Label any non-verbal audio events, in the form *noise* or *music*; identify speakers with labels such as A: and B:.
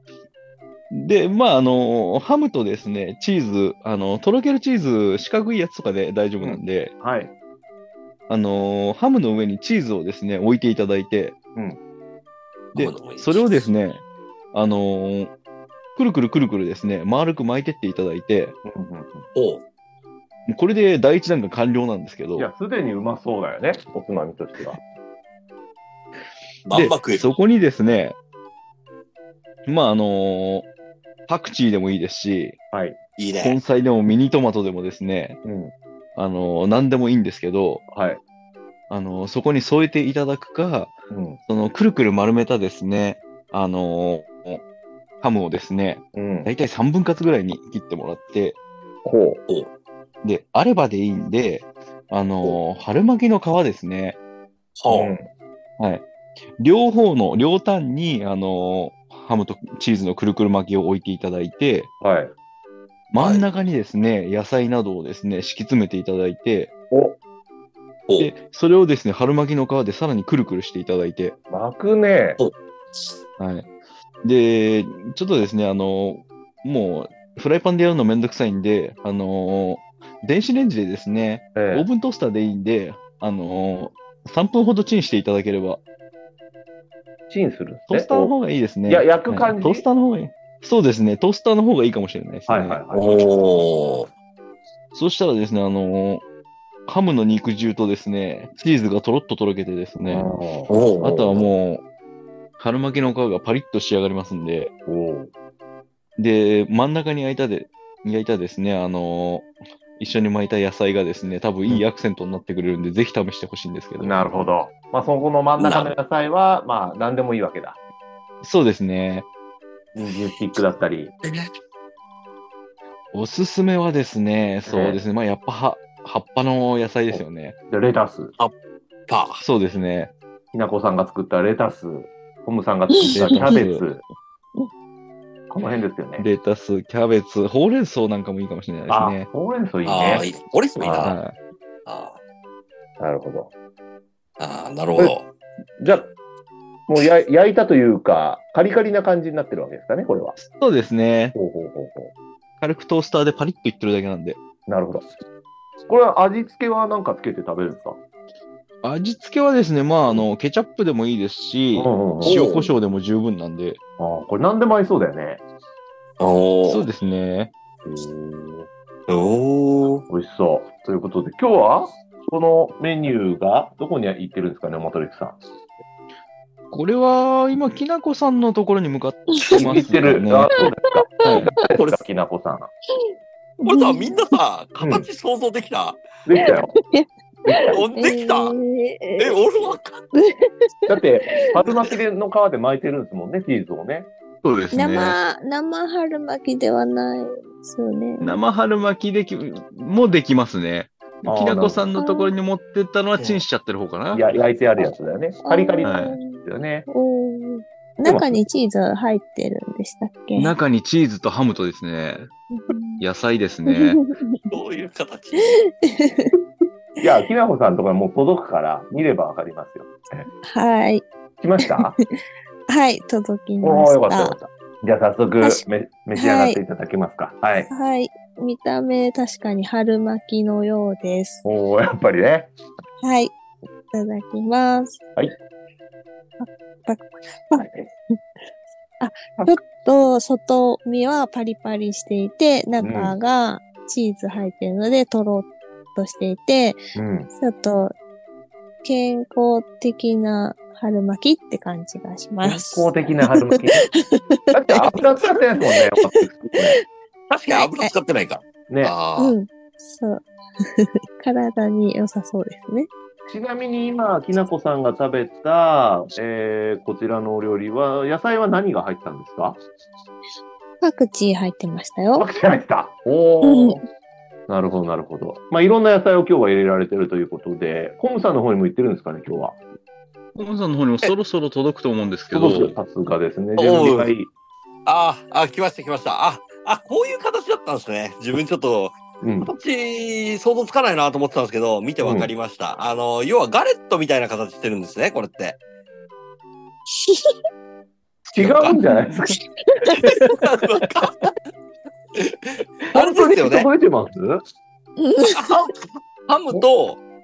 A: で、まあ、あの、ハムとですね、チーズ、あの、とろけるチーズ、四角いやつとかで大丈夫なんで、
B: はい。
A: あの、ハムの上にチーズをですね、置いていただいて、
B: うん
A: で、それをですね、あの、くるくるくるくるですね、丸く巻いてっていただいて、
B: うんうん
C: おう
A: もうこれで第一段階完了なんですけ
B: う
A: ど
B: んい、や、すでにうまそうだよね、おつまみとしては。
C: バンバク
A: で、そこにですね、まあ、あの、パクチーでもいいですし、
B: はい。
C: いいね。
A: 根菜でもミニトマトでもですね、
B: うん。
A: あの、何でもいいんですけど、
B: はい。
A: あの、そこに添えていただくか、
B: うん。
A: その、くるくる丸めたですね、あの、ハムをですね、
B: うん
A: だ。いたい3分割ぐらいに切ってもらって、
B: こう。
A: で、あればでいいんで、あの、春巻きの皮ですね、
C: ほ
B: うん
C: う。
A: 両方の、両端に、あの、ハムとチーズのくるくる巻きを置いていただいて、
B: はい。
A: 真ん中にですね、野菜などをですね、敷き詰めていただいて、
C: おう
A: で、それをですね、春巻きの皮でさらにくるくるしていただいて、
B: お、巻くね。
A: はい。で、ちょっとですね、あの、もう、フライパンでやるのめんどくさいんで、あの、電子レンジでですね、オ
B: え
A: ーブントースターでいいんで、あの、3分ほどチンしていただけれ
B: え、
A: ば、
B: チンするんですね。
A: トースターの方がいいですね。
B: いや焼く感じ
A: はいトースターの方がいい。そうですね、トースターの方がいいかもしれないです
B: お
A: ね。
B: はいはいはい。
C: おう
A: そうしたらですね、あの、ハムの肉汁とですね、チーズがとろっととろけてですね、
B: おー
C: おう
A: あとはもう、春巻きの皮がパリッと仕上がりますんで、
B: おー
A: で、真ん中に焼いたで、焼いたですね、あの一緒に巻いた野菜がですね、多分いいアクセントになってくれるんで、ぜひ試してほしいんですけど。
B: なるほど。まあ、そこの真ん中の野菜は、まあ、何でもいいわけだ。
A: そうですね。
B: ニンジンスティックだったり。
A: おすすめはですね、そうですね、まあやっぱは葉っぱの野菜ですよね。
B: でレタス。
C: パ
A: そうですね。
B: ひなこさんが作ったレタス。トムさんが作ったキャベツ。この辺ですよね。
A: レタス、キャベツ、ほうれん草なんかもいいかもしれ
B: あ
A: ないですね、。
B: ほうれん草いい
C: ー。ああ、い
B: ね。
C: い。俺もいいな。
A: は。。
C: あ
B: なるほど。
C: ーあー、なるほど。
B: じゃあ、もうや焼いたというか、カリカリな感じになってるわけですかね、これはい
A: そうですね。
B: ほうほうほうほ
A: 軽くトースターでパリッといってるだけなんで。
B: う。なるほど。これは味付けは何かつけて食べるんですか
A: 味付けはですね、まあ、あの、ケチャップでもいいですし、
B: うんうんうん。あ
A: 塩コショウでも十分なんで。
B: ーこれ何でも合いそうだよね。
C: お
A: そう
C: う
A: ですね。
C: おう
B: 美味しそう。ということで、今日はこのメニューがどこに行ってるんですかね、マトリックさ
A: これは、今、きなこさんのところに向かってます、
B: ん。
A: ね。
B: 行ってる。あ、そうですか。
A: はい
B: これか、きなこさん。
C: これさ、みんなさ、形想像できた。
B: できた *laughs* よ。
C: おできた。え、俺わかん
B: だって、春巻きでの皮で巻いてるんですもんね、チーズをね。
A: そうですね。
D: 生、生春巻きではないですよね。
A: 生春巻きできもできますね。
B: あー
A: きなこさんのところに持ってったのはチンしちゃってる方かな。
B: や焼いてあるやつだよね。カリカリ
A: は
B: なん
A: い
B: ですよね。
D: おー中にチーズ入ってるんでしたっけ
A: 中にチーズとハムとです *laughs* ね、野菜ですね。
C: どういう形
B: いや、きなこさんとかもう届くから、見ればわかりますよ。
D: *laughs* はい。
B: *laughs* 来ました
D: はい、届き
B: お
D: ま
B: お
D: し
B: よかったよか
D: た。
B: った。じゃあ早速
D: よし
B: め、召し上がっていただけますか。はい。
D: はい。見た目、確かに春巻きのようです。
B: おおやっぱりね。
D: はい。いただきます。
B: はい
D: あ。パクパクあ、ちょっと外身はパリパリしていて、中がチーズ入ってるので、とろっとしていて、
B: うん。
D: ちょっと健康的な春巻きって感じがしま
B: 健
D: す。
B: 康的な春巻き。だって油使ってないですもんね。
C: 確かに油使ってないか。
B: ね。
C: あー
D: うん。そう。体に良さそうですね。
B: ちなみに今、きなこさんが食べた、えー、こちらのお料理は、野菜は何が入ってたんですか
D: パクチー入ってましたよ
B: パ。クチー入ってた。お
D: う
B: お。なるほど、なるほど。まあ、いろんな野菜を今日は入れられてるということで、コムさんの方にも行ってるんですかね、今日は。
A: コムさんの方にもそろそろ届くと思うんですけ
B: す
A: ど、
B: ごくさすがですね。
C: おー
B: 準備がいい。
C: あーあー、来ました来ました。ああ、こういう形だったんですね。自分ちょっと、
B: うん。
C: 形想像つかないなと思ってたんですけど、見てわかりました。あの、要はガレットみたいな形してるんですね、これ *laughs* って。
B: 違うんじゃないですか。
C: あれ
B: 本当
C: で
B: に
C: すよね。
B: 届いてます
C: ハムハムと、